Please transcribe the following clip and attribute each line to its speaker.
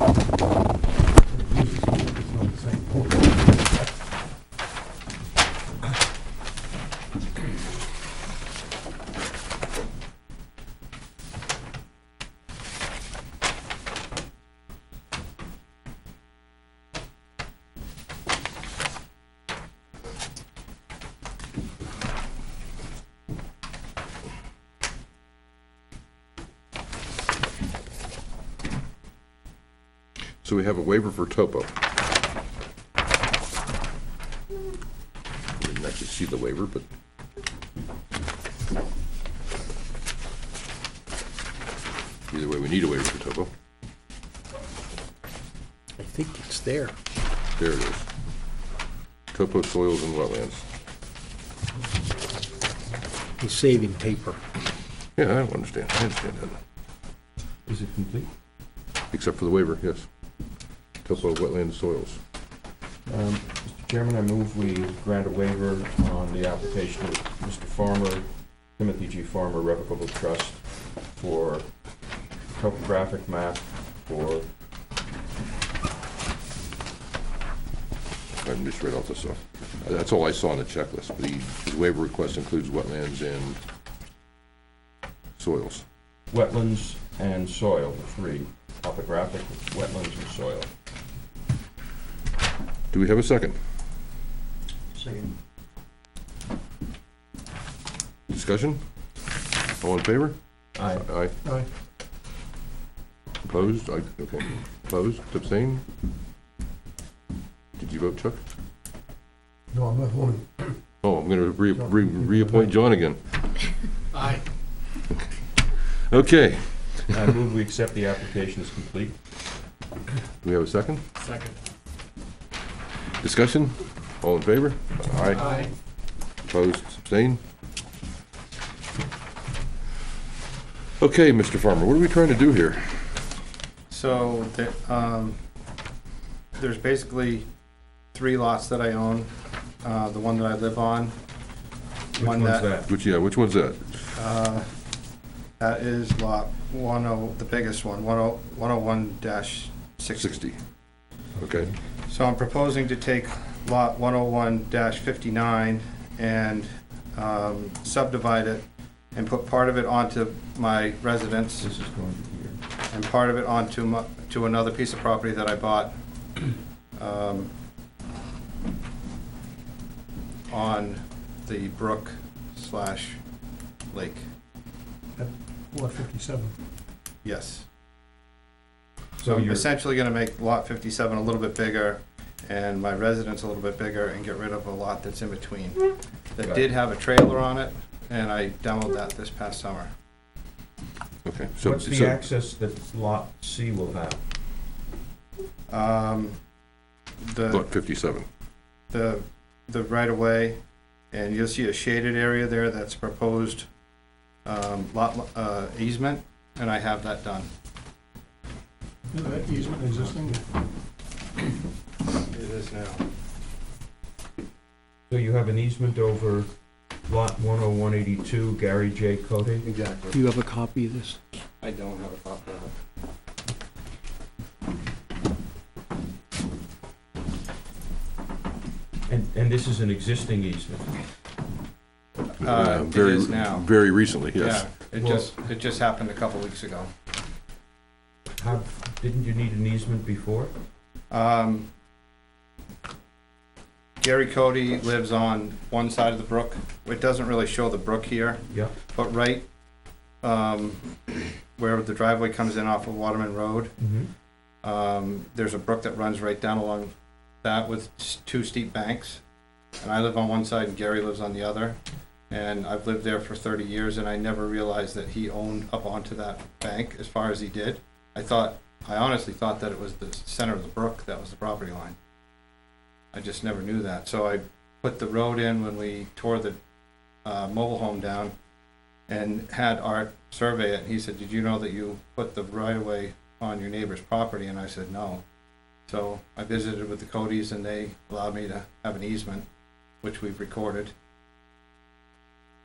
Speaker 1: So we have a waiver for topo. We Didn't actually see the waiver, but either way, we need a waiver for topo.
Speaker 2: I think it's there.
Speaker 1: There it is. Topo soils and wetlands.
Speaker 2: He's saving paper.
Speaker 1: Yeah, I don't understand. I understand that.
Speaker 3: Is it complete?
Speaker 1: Except for the waiver, yes. Topo wetland soils.
Speaker 3: Mr. Um, Chairman, I move we grant a waiver on the application of Mr. Farmer, Timothy G. Farmer Revocable Trust for topographic map for,
Speaker 1: I just read off the stuff. That's all I saw on the checklist. The his waiver request includes wetlands and soils.
Speaker 3: wetlands and soil, the three, topographic, wetlands, and soil.
Speaker 1: Do we have a second?
Speaker 2: Second.
Speaker 1: Discussion? All in favor?
Speaker 3: I,
Speaker 1: Aye.
Speaker 2: Aye.
Speaker 1: Opposed? Aye. Okay. Opposed? Abstained? Did you vote, Chuck?
Speaker 4: No, I'm not voting.
Speaker 1: Oh, I'm gonna re, re, reappoint John again.
Speaker 2: Aye.
Speaker 1: Okay.
Speaker 3: I move we accept the application as complete.
Speaker 1: Do we have a second?
Speaker 2: Second.
Speaker 1: Discussion? All in favor? Aye. Opposed? Abstained? Okay, Mr. Farmer, what are we trying to do here?
Speaker 5: So, the, um, there's basically three lots that I own, uh, the one that I live on.
Speaker 3: Which one's that?
Speaker 1: Which, yeah, which one's that?
Speaker 5: Uh, that is lot one oh, the biggest one, one oh, one oh one dash sixty.
Speaker 1: 60. Okay,
Speaker 5: So I'm proposing to take lot one oh one fifty-nine and, um, subdivide it and put part of it onto my residence
Speaker 3: This is going to here.
Speaker 5: and part of it onto my, to another piece of property that I bought, um, on the brook slash lake,
Speaker 4: Lot fifty-seven.
Speaker 5: yes. So
Speaker 3: So
Speaker 5: I'm
Speaker 3: you're,
Speaker 5: essentially gonna make lot fifty-seven a little bit bigger and my residence a little bit bigger and get rid of a lot that's in between. That
Speaker 3: Right.
Speaker 5: did have a trailer on it and I demoed that this past summer.
Speaker 1: okay. So,
Speaker 3: what's the
Speaker 1: so
Speaker 3: access that Lot C will have?
Speaker 5: Um, the.
Speaker 1: lot 57.
Speaker 5: the, the right-of-way, and you'll see a shaded area there that's proposed um, lot uh, easement, and I have that done.
Speaker 4: Is that easement existing?
Speaker 5: It is now.
Speaker 3: So you have an easement over Lot 10182, Gary J. Cote?
Speaker 2: Do
Speaker 5: Exactly.
Speaker 2: you have a copy of this?
Speaker 5: I don't have a copy of it.
Speaker 3: And, and this is an existing easement?
Speaker 5: Uh, it
Speaker 1: Very-
Speaker 5: is now.
Speaker 1: Very recently, yes.
Speaker 5: Yeah, it
Speaker 3: Well-
Speaker 5: just, it just happened a couple weeks ago.
Speaker 3: How, didn't you need an easement before?
Speaker 5: Um, Gary Cody lives on one side of the brook. It doesn't really show the brook here.
Speaker 3: Yeah.
Speaker 5: But right um, where the driveway comes in off of Waterman Road,
Speaker 3: Mm-hmm.
Speaker 5: Um, there's a brook that runs right down along that with s- two steep banks. And I live on one side and Gary lives on the other. And I've lived there for thirty years and I never realized that he owned up onto that bank as far as he did. I thought, I honestly thought that it was the center of the brook that was the property line. I just never knew that. So I put the road in when we tore the, uh, mobile home down and had Art survey it. And he said, did you know that you put the right of way on your neighbor's property, and I said no. So I visited with the Codys, and they allowed me to have an easement, which we've recorded.